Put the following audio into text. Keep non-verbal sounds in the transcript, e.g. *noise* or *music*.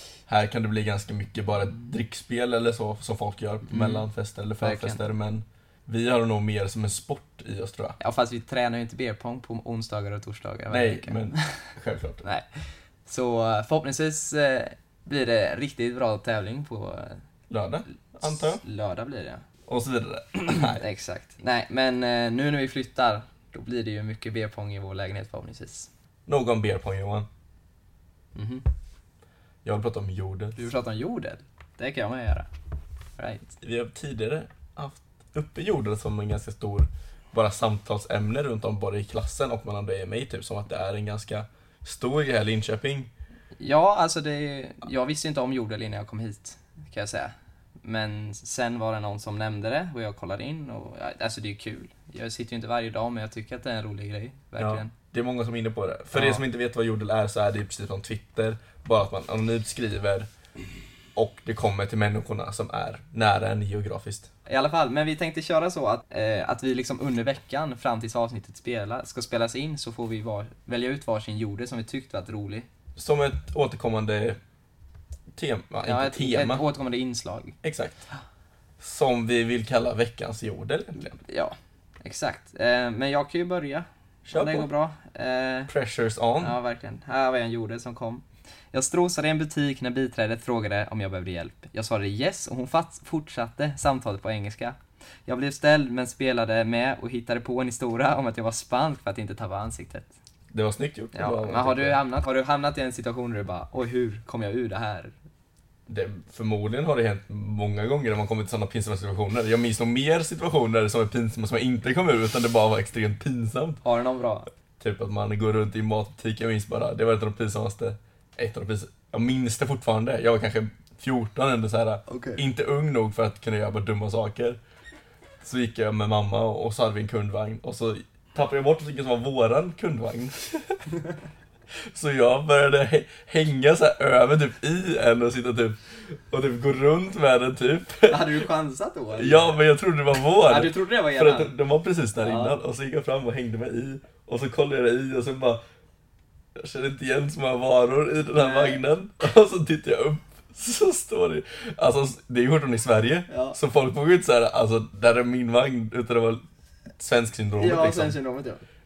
Här kan det bli ganska mycket bara ett drickspel eller så, som folk gör mellan fester eller förfester, men vi har nog mer som en sport i oss tror jag. Ja, fast vi tränar ju inte beerpong på onsdagar och torsdagar varje Nej, vecka. men självklart. Nej. Så eh, förhoppningsvis eh, blir det riktigt bra tävling på eh, Lördag, antar jag. lördag blir *clears throat* det. Och så vidare. Nej. Exakt. Nej, men eh, nu när vi flyttar, då blir det ju mycket beerpong i vår lägenhet förhoppningsvis. Någon beerpong Johan. Mhm. Jag vill prata om jorden. Du pratar om jorden. Det kan jag med göra. Right. Vi har tidigare haft uppe jorden som en ganska stor bara samtalsämne runt om både i klassen och mellan dig och mig, typ som att det är en ganska stor grej här i Linköping. Ja, alltså det, jag visste inte om jordel innan jag kom hit, kan jag säga. Men sen var det någon som nämnde det och jag kollade in och ja, alltså det är kul. Jag sitter ju inte varje dag men jag tycker att det är en rolig grej, verkligen. Det är många som är inne på det. För Ja. er som inte vet vad jordel är så är det ju precis som Twitter, bara att man anonymt skriver och det kommer till människorna som är nära en geografiskt. I alla fall, men vi tänkte köra så att, eh, att vi liksom under veckan fram tills avsnittet spela, ska spelas in så får vi var, välja ut varsin jordel som vi tyckte var rolig. Som ett återkommande tema, ja, inte ett, tema, ett återkommande inslag. exakt. Som vi vill kalla veckans jordel egentligen. Ja, exakt. Eh, men jag kan ju börja, Kör om det på. går bra. Eh, Pressures on. Ja, verkligen. Här var en jorde som kom. Jag strosade i en butik när biträdet frågade om jag behövde hjälp. Jag svarade yes och hon fat- fortsatte samtalet på engelska. Jag blev ställd men spelade med och hittade på en historia om att jag var spansk för att inte tappa ansiktet. Det var snyggt gjort. Det Ja, var- men har du, hamnat, har du hamnat i en situation där du bara oj hur kom jag ur det här? det, förmodligen har det hänt många gånger när man kommit till sådana pinsamma situationer. Jag minns nog mer situationer som är pinsamma som jag inte kom ur utan det bara var extremt pinsamt. Har du någon bra? Typ att man går runt i en matbutik, jag minns bara, det var ett av de pinsammaste. Ett av de pinsammaste. Jag minns det fortfarande. Jag var kanske 14 ändå så här. Inte ung nog för att kunna göra bara dumma saker. Så gick jag med mamma och, och så hade vi en kundvagn och så tappade jag bort vilken som var våran kundvagn. *laughs* så jag började hä- hänga så här över typ i en och sitta typ och typ gå runt med den typ. *laughs* Hade du chansat då? eller? ja men jag trodde det var ja, vår. du trodde det var för att eran? de- de var precis där Ja. innan och så gick jag fram och hängde mig i. Och så kollade jag i och sen bara... Jag känner inte igen så många varor i den här Nej. vagnen. *laughs* Och så tittar jag upp. Så står det... Alltså, det är ju hårt om i Sverige. Ja. Så folk vågar ju inte säga alltså, där är min vagn. Utan det var svensk syndromet Ja, liksom. sen syndromet